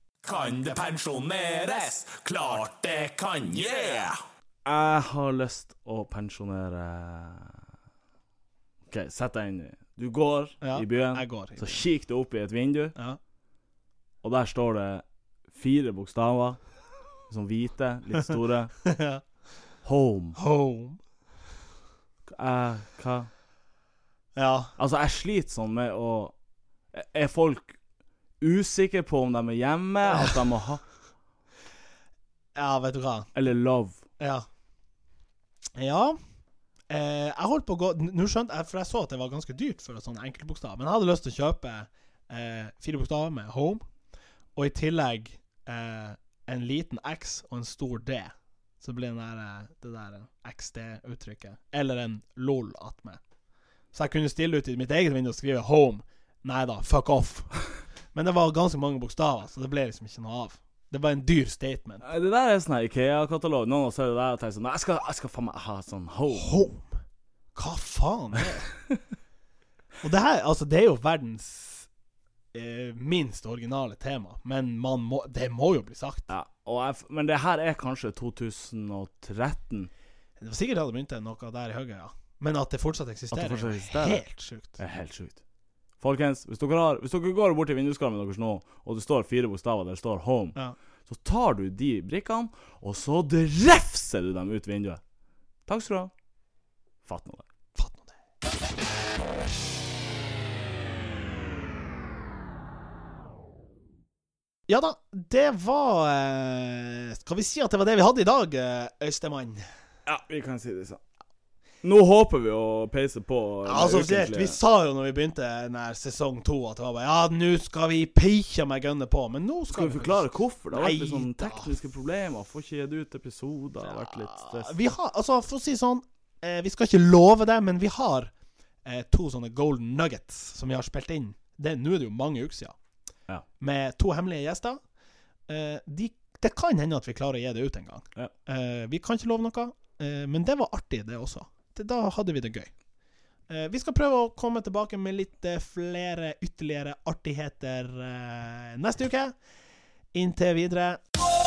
Kan det pensjoneres? Klart det kan, yeah! Jeg har lyst å pensjonere OK, sett deg inn i Du går Ja, i byen, Jeg går. så kikker du opp i et vindu, Ja. og der står det fire bokstaver. Sånn hvite, litt store. Home. Home. Jeg, hva Ja. Altså, jeg sliter sånn med å Er folk usikre på om de er hjemme, at de må ha ja, vet du hva. Eller love. Ja. Ja. Eh, jeg holdt på å gå n- Nå skjønte jeg, for jeg så at det var ganske dyrt for sånne enkeltbokstaver, men jeg hadde lyst til å kjøpe eh, fire bokstaver med Home, og i tillegg eh, en liten X og en stor D. Så blir den der, eh, det der eh, XD-uttrykket. Eller en LOL attmed. Så jeg kunne stille ut i mitt eget vindu og skrive Home. Nei da, fuck off. Men det var ganske mange bokstaver, så det ble liksom ikke noe av. Det var en dyr statement. Nei, Det der er sånn her IKEA-katalog. Noen har sett det der og tenkt sånn Jeg skal, jeg skal faen meg ha sånn home. Home? Hva faen er det? Og det her, altså, det er jo verdens eh, minst originale tema, men man må, det må jo bli sagt. Ja, og jeg, f- men det her er kanskje 2013. Det var sikkert det hadde begynt noe der i høyre, ja. Men at det fortsatt eksisterer, At det fortsatt er jo eksisterer. helt sjukt. Det er helt sjukt. Folkens, hvis dere, har, hvis dere går bort til vinduskarmen deres nå, og det står fire bokstaver der det står 'home', Ja. så tar du de brikkene, og så drefser du dem ut vinduet. Takk skal du ha. Fatt nå det. Fatt nå det. Ja da, det var eh, Skal vi si at det var det vi hadde i dag, eh, Øystemann? Ja, vi kan si det sånn. Nå håper vi å peise på. med Altså, offisielt, ukentlige- vi sa jo når vi begynte den her sesong to, at det var bare Ja, nå skal vi peikja meg gønne på, men nå skal, Skal vi forklare hvorfor? Det har vært litt Nei sånn da. tekniske problemer. Får ikke gitt ut episoder. Det har vært litt stress. Vi har, altså, for å si sånn eh, Vi skal ikke love det, men vi har eh, to sånne golden nuggets som vi har spilt inn. Det- Nå er det jo mange uker siden. Ja. Med to hemmelige gjester. Eh, de, det kan hende at vi klarer å gi det ut en gang. Ja. Eh, vi kan ikke love noe, eh, men det var artig, det også. Det, da hadde vi det gøy. Eh, vi skal prøve å komme tilbake med litt eh, flere ytterligere artigheter eh, neste uke. Inntil videre.